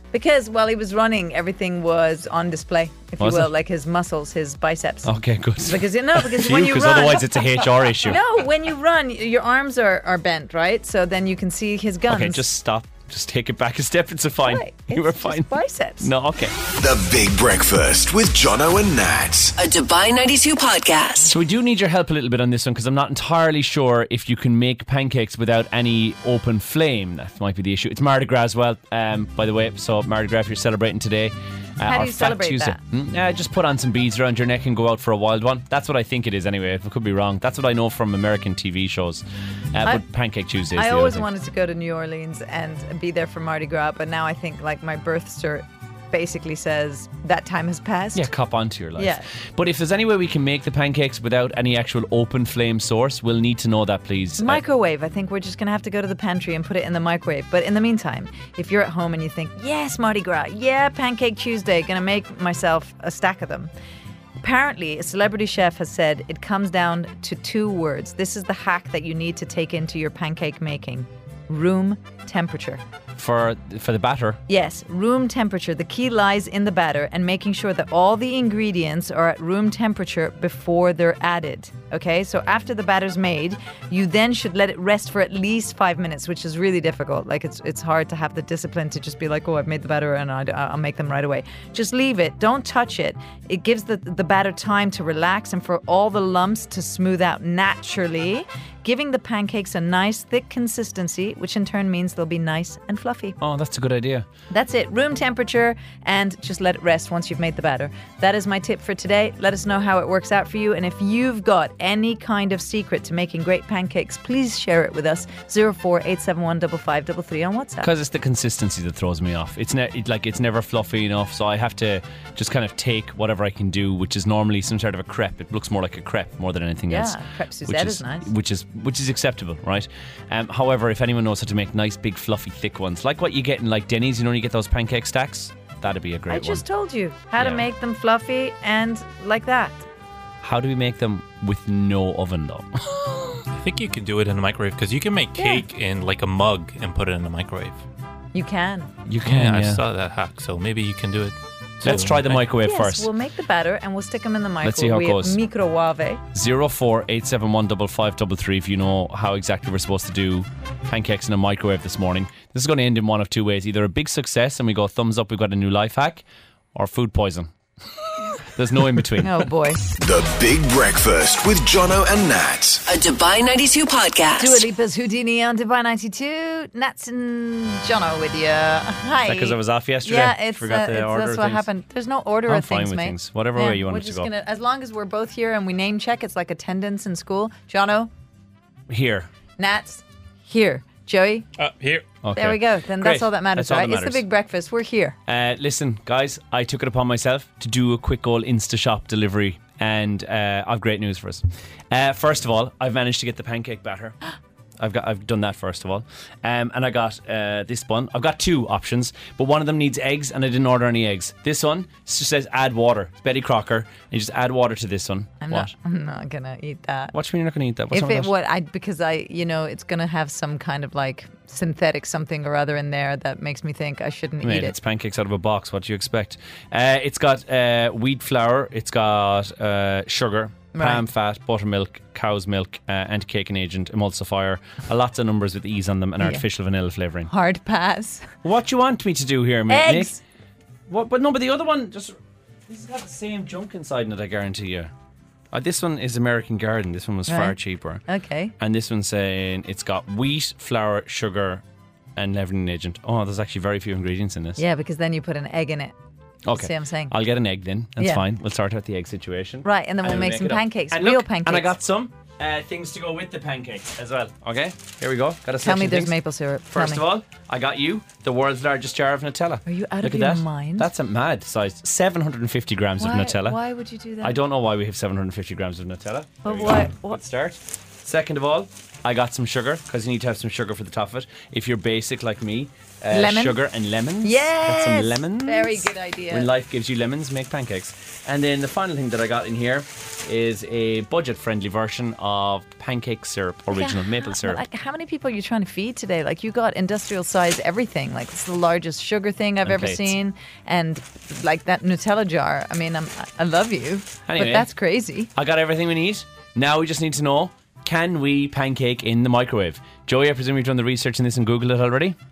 Because while he was running, everything was on display, if Was you will, it? like his muscles, his biceps. Okay, good. Because you know, because when you Because run, otherwise, it's a HR issue. no, when you run, your arms are, are bent, right? So then you can see his guns. Okay, just stop. Just take it back a step. It's a fine. Right. You were It's just fine. biceps. No, okay. The Big Breakfast with Jono and Nat. A Dubai 92 podcast. So we do need your help a little bit on this one because I'm not entirely sure if you can make pancakes without any open flame. That might be the issue. It's Mardi Gras as well, um, by the way. So Mardi Gras, if you're celebrating today. Uh, How do or you Fat celebrate Tuesday. that? Mm, uh, just put on some beads around your neck and go out for a wild one. That's what I think it is, anyway. If it could be wrong, that's what I know from American TV shows. Uh, but Pancake Tuesday. Is I the other always thing. wanted to go to New Orleans and be there for Mardi Gras, but now I think like my birth cert basically says that time has passed. Yeah, cop onto your life. Yeah. But if there's any way we can make the pancakes without any actual open flame source, we'll need to know that, please. Uh, Microwave. I think we're just going to have to go to the pantry and put it in the microwave. But in the meantime, if you're at home and you think, yes, Mardi Gras, yeah, Pancake Tuesday, going to make myself a stack of them. Apparently, a celebrity chef has said it comes down to two words. This is the hack that you need to take into your pancake making room temperature. for for the batter. Yes, room temperature. The key lies in the batter and making sure that all the ingredients are at room temperature before they're added. Okay, so after the batter's made, you then should let it rest for at least five minutes, which is really difficult. Like it's it's hard to have the discipline to just be like, oh, I've made the batter and I, I'll make them right away. Just leave it. Don't touch it. It gives the the batter time to relax and for all the lumps to smooth out naturally. Giving the pancakes a nice thick consistency, which in turn means they'll be nice and fluffy. Oh, that's a good idea. That's it, room temperature, and just let it rest once you've made the batter. That is my tip for today. Let us know how it works out for you, and if you've got any kind of secret to making great pancakes, please share it with us. 048715533 on WhatsApp. Because it's the consistency that throws me off. It's ne- it, like it's never fluffy enough, so I have to just kind of take whatever I can do, which is normally some sort of a crepe. It looks more like a crepe more than anything Yeah, else. crepe which Suzette is nice. Which is which is acceptable, right? Um, however, if anyone knows how to make nice, big, fluffy, thick ones, like what you get in like Denny's, you know, when you get those pancake stacks. That'd be a great I one. just told you how to Yeah. make them fluffy and like that. How do we make them with no oven though? I think you can do it in the microwave because you can make Yeah. cake in like a mug and put it in the microwave. You can. You Yeah, can. I saw that hack, so maybe you can do it. Too. Let's try the microwave yes, first. we'll make the batter and we'll stick them in the microwave. Let's see how it goes. Microwave. Zero four eight seven one double five double three. If you know how exactly we're supposed to do pancakes in a microwave this morning, this is going to end in one of two ways: either a big success and we go thumbs up, we've got a new life hack, or food poison. There's no in between. Oh boy. The Big Breakfast with Jono and Nat. A Dubai 92 podcast. Dua Lipa's Houdini on Dubai 92. Nats and Jono with you. Hi. that 'cause I was off yesterday? Yeah, it's, Forgot uh, the it's- order that's of what things? happened. There's no order I'm of fine things, with mate. things. Whatever way you want we're it to just go. Gonna, as long as we're both here and we name check, it's like attendance in school. Jono, Here, Nats, here. Joey, Up here. okay. there we go. Then Great. that's all that matters, That's all right? that It's matters. the big breakfast. We're here. Uh, listen, guys, I took it upon myself to do a quick old Insta shop delivery, and uh, I've great news for us. Uh, first of all, I've managed to get the pancake batter. I've got, I've done that first of all, um, and I got uh, this one. I've got two options, but one of them needs eggs, and I didn't order any eggs. This one just says add water. It's Betty Crocker, and you just add water to this one. I'm what? not. I'm not gonna eat that. What you mean you're not going to eat that? What's if wrong it with that? would, I because I, you know, it's gonna have some kind of like synthetic something or other in there that makes me think I shouldn't Mate, eat It's it. pancakes out of a box. What do you expect? Uh, it's got uh, wheat flour. It's got uh, sugar, Right. palm fat, buttermilk, cow's milk, uh, anti-caking agent, emulsifier. Uh, lots of numbers with E's on them and artificial vanilla flavouring. Hard pass. What do you want me to do here, mate? Nick? Eggs. What, but no, but the other one just this has got the same junk inside in it. I guarantee you. Uh, this one is American Garden. This one was far Right. Oh. cheaper. Okay. And this one's saying it's got wheat, flour, sugar, and leavening agent. Oh, there's actually very few ingredients in this. Yeah, because then you put an egg in it. Okay. See what I'm saying? I'll get an egg then. That's Yeah. fine. We'll sort out the egg situation. Right, and then we'll make it some up. pancakes, And real look, pancakes. And I got some uh, things to go with the pancakes as well. Okay, here we go. Got a Tell section me of there's things. maple syrup. Tell me. First of all, I got you the world's largest jar of Nutella. Are you out of Look at your that. mind? That's a mad size. 750 grams why, of Nutella. Why would you do that? I don't know why we have 750 grams of Nutella. But There we why- go. what- Good start. Second of all, I got some sugar because you need to have some sugar for the top of it. If you're basic like me, uh, Lemon? sugar and lemons. Yes. Got some lemons. Very good idea. When life gives you lemons, make pancakes. And then the final thing that I got in here is a budget-friendly version of pancake syrup, original Yeah, maple but, syrup. Like, how many people are you trying to feed today? Like, you got industrial size everything. Like, it's the largest sugar thing I've And ever plates. seen, and like that Nutella jar. I mean, I'm, I love you, Anyway. but that's crazy. I got everything we need. Now we just need to know: Can we pancake in the microwave? Joey, I presume you've done the research in this and Googled it already.